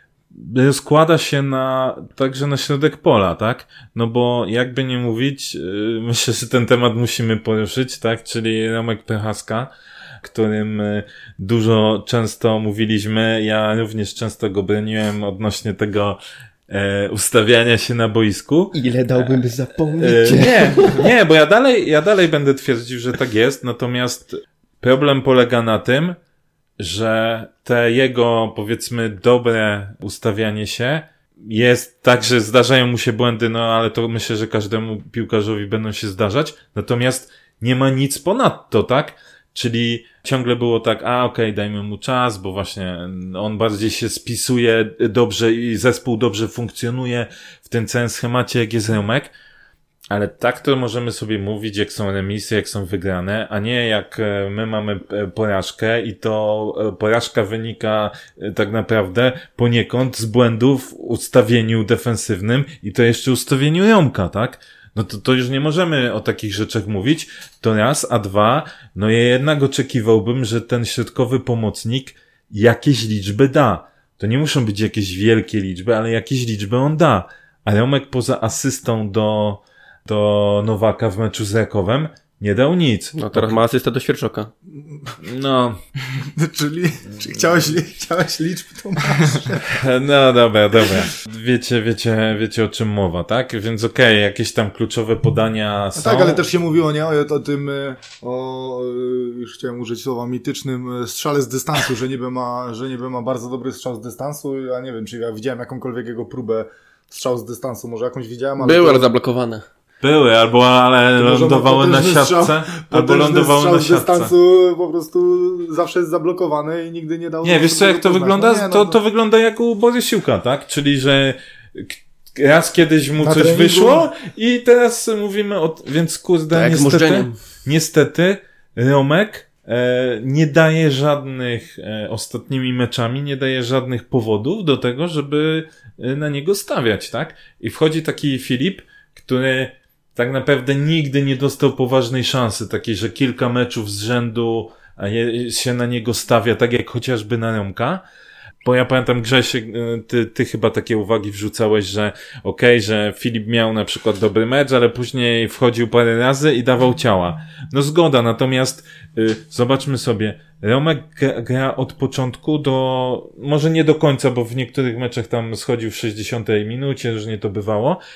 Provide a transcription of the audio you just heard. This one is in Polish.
rozkłada się na, także na środek pola, tak? No bo jakby nie mówić, e, myślę, że ten temat musimy poruszyć, tak? Czyli Romek Prochaska, którym e, dużo często mówiliśmy, ja również często go broniłem odnośnie tego e, ustawiania się na boisku. Ile dałbym E, zapomnieć? nie, nie, bo ja dalej, ja dalej będę twierdził, że tak jest, natomiast problem polega na tym, że te jego, powiedzmy, dobre ustawianie się jest tak, że zdarzają mu się błędy, no ale to myślę, że każdemu piłkarzowi będą się zdarzać, natomiast nie ma nic ponadto, tak? Czyli ciągle było tak, a okej, dajmy mu czas, bo właśnie on bardziej się spisuje dobrze i zespół dobrze funkcjonuje w tym całym schemacie, jak jest Remek. Ale tak to możemy sobie mówić, jak są remisy, jak są wygrane, a nie jak e, my mamy e, porażkę i to e, porażka wynika tak naprawdę poniekąd z błędów w ustawieniu defensywnym i to jeszcze ustawieniu Romka, tak? No to, to już nie możemy o takich rzeczach mówić. To raz, a dwa, no ja jednak oczekiwałbym, że ten środkowy pomocnik jakieś liczby da. To nie muszą być jakieś wielkie liczby, ale jakieś liczby on da. A Romek poza asystą do, do Nowaka w meczu z Rakowem nie dał nic. No teraz ma asystę do Świerczoka. No, Czyli, czy chciałeś, chciałeś liczb, to masz. no dobra, dobra. Wiecie, wiecie, wiecie o czym mowa, tak? Więc okej, jakieś tam kluczowe podania No są. tak, ale też się mówiło, nie? O, o tym, y, o, y, już chciałem użyć słowa mitycznym y, strzale z dystansu, że niby ma, że niby ma bardzo dobry strzał z dystansu. Ja nie wiem, czy ja widziałem jakąkolwiek jego próbę strzał z dystansu, może jakąś widziałem, ale... Były, to- ale zablokowane. Były, albo ale lądowały na siatce, strzał- albo lądowały na siatce. dystansu po prostu zawsze jest zablokowany i nigdy nie dał... Nie, wiesz co, jak to wygląda? No nie, no, to, to wygląda jak u Borysiuka, tak? Czyli, że raz kiedyś mu Na coś treningu. wyszło i teraz mówimy o... Więc kurde, Tak niestety, niestety Romek e, nie daje żadnych e, ostatnimi meczami, nie daje żadnych powodów do tego, żeby e, na niego stawiać, tak? I wchodzi taki Filip, który tak naprawdę nigdy nie dostał poważnej szansy, takiej, że kilka meczów z rzędu się na niego stawia, tak jak chociażby na Romka. Bo ja pamiętam, Grzesiek, y, ty, ty chyba takie uwagi wrzucałeś, że okej, że Filip miał na przykład dobry mecz, ale później wchodził parę razy i dawał ciała. No zgoda, natomiast y, zobaczmy sobie, Romek gra, gra od początku do, może nie do końca, bo w niektórych meczach tam schodził w 60 minucie, różnie to bywało,